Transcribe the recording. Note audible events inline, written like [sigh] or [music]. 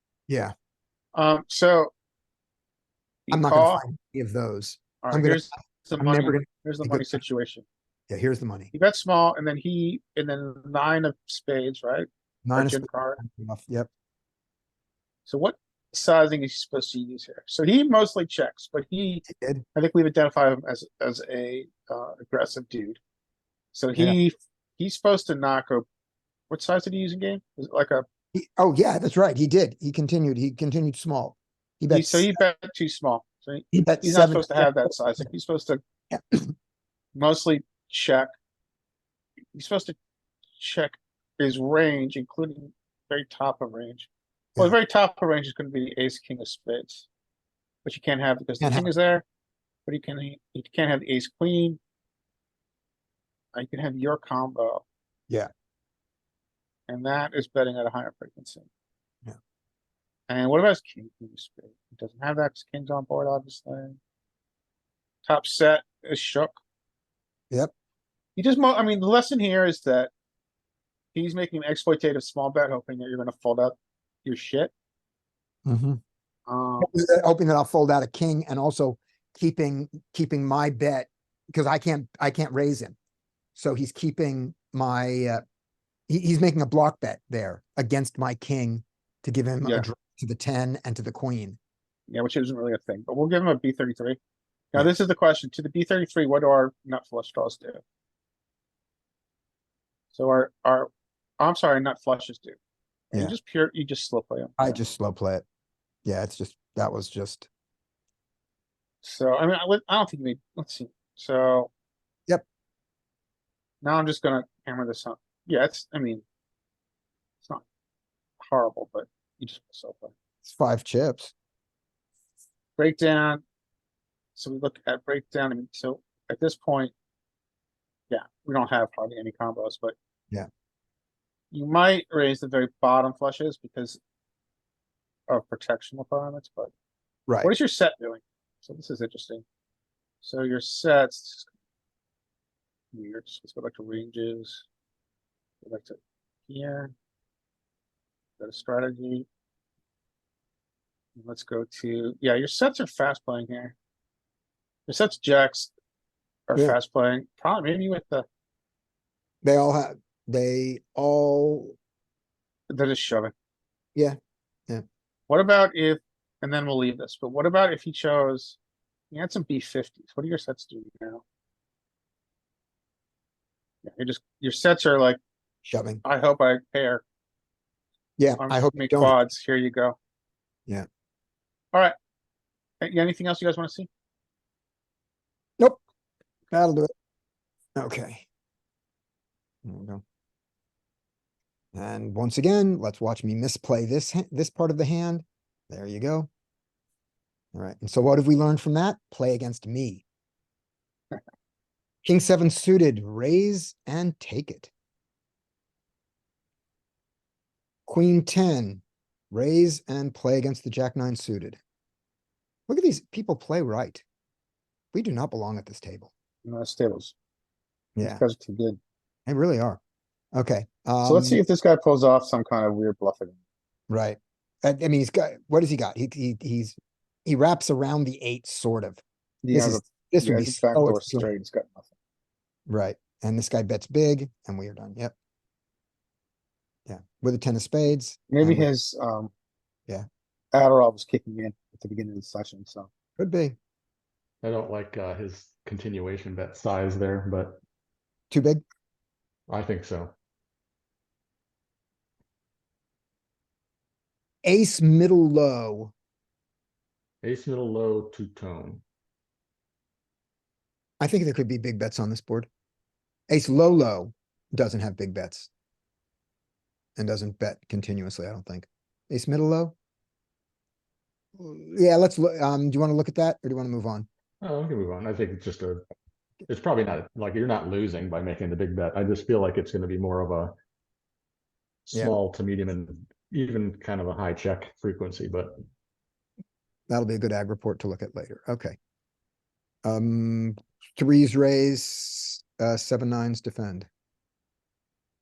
Yeah, Um, so. you I'm not gonna call. find any of those. All I'm right, gonna- here's the I'm never money, gonna, here's the think money of that. situation. yeah, here's the money. He bet small and then he, and then nine of spades, right? Or Nine of gin spades, card. enough, yep, So what sizing is he supposed to use here? So he mostly checks, but he, he did. I think we've identified him as, as a, uh, aggressive dude. So Yeah. he, he's supposed to knock a, what size did he use in game? Was it like a, He, oh, yeah, that's right, he did. He continued, he continued small. He he- bet, so he bet too small. So he- he bet he's not seven. supposed to have [laughs] that sizing. He's supposed to Yeah. [clears throat] mostly check. He's supposed to check his range, including very top of range. Well, the Yeah. very top of range is gonna be ace, king of spades. Which you can't have because the Can't king have- is there, but you can, you can't have ace, queen. Uh, You can have your combo. Yeah. And that is betting at a higher frequency. Yeah. And what about his king, queen of spades? He doesn't have that, 'cause king's on board, obviously. Top set is shook. Yep. You just, mo- I mean, the lesson here is that he's making an exploitative small bet, hoping that you're gonna fold up your shit. Mhm. Um, Hoping that- Hoping that I'll fold out a king and also keeping, keeping my bet, because I can't, I can't raise him. So he's keeping my, uh, he, he's making a block bet there against my king to give him Yeah. a draw to the ten and to the queen. yeah, which isn't really a thing, but we'll give him a B thirty-three. Now, this is the question. To the B thirty-three, what do our nut flush draws do? So our, our, I'm sorry, nut flushes do. You Yeah. just pure, you just slip play 'em. I just slow play it. Yeah, it's just, that was just, So, I mean, I would, I don't think we, let's see, so. Yep. Now I'm just gonna hammer this up. Yeah, it's, I mean. It's not horrible, but you just, so, it's five chips. breakdown. So we look at breakdown, I mean, so at this point. Yeah, we don't have hardly any combos, but. Yeah. You might raise the very bottom flushes because. Of protection requirements, but. Right. What is your set doing? So this is interesting. So your sets. Weird, so let's go back to ranges. Go back to here. Go to strategy. And Let's go to, yeah, your sets are fast playing here. Your sets jacks are Yeah. fast playing, probably maybe with the, They all have, they all, they're just shoving. Yeah, yeah. What about if, and then we'll leave this, but what about if he chose, he had some B fifties, what do your sets do now? Yeah, you're just, your sets are like, shoving. I hope I pair, Yeah, I'm I hope you make don't. quads, here you go. Yeah. Alright. Anything else you guys wanna see? That'll do it. Okay. There we go. And once again, let's watch me misplay this, ha- this part of the hand. There you go. All right, and so what have we learned from that? Play against me. King seven suited, raise and take it. Queen ten, raise and play against the jack nine suited. Look at these people play right. We do not belong at this table. No, it's tables, Yeah. these guys are too good. They really are. Okay. So let's see um, if this guy pulls off some kind of weird bluffing. Right. I, I mean, he's got, what has he got? He, he, he's, he wraps around the eight, sort of. He This has is, a- this he would be has a so backdoor extreme. straight, he's got nothing. Right. And this guy bets big and we are done. Yep. Yeah. With a ten of spades. Maybe and we- his, um. Yeah. Adderall was kicking in at the beginning of the session, so. Could be. I don't like uh, his continuation bet size there, but Too big. I think so. Ace middle low. Ace middle low two tone. I think there could be big bets on this board. Ace low, low doesn't have big bets. And doesn't bet continuously, I don't think. Ace middle low? Mm, Yeah, let's look, um, do you wanna look at that or do you wanna move on? Oh, we can move on. I think it's just a. It's probably not like you're not losing by making the big bet. I just feel like it's going to be more of a Yeah. small to medium and even kind of a high check frequency, but That'll be a good ag report to look at later, okay. Um, threes raise, uh, seven nines defend.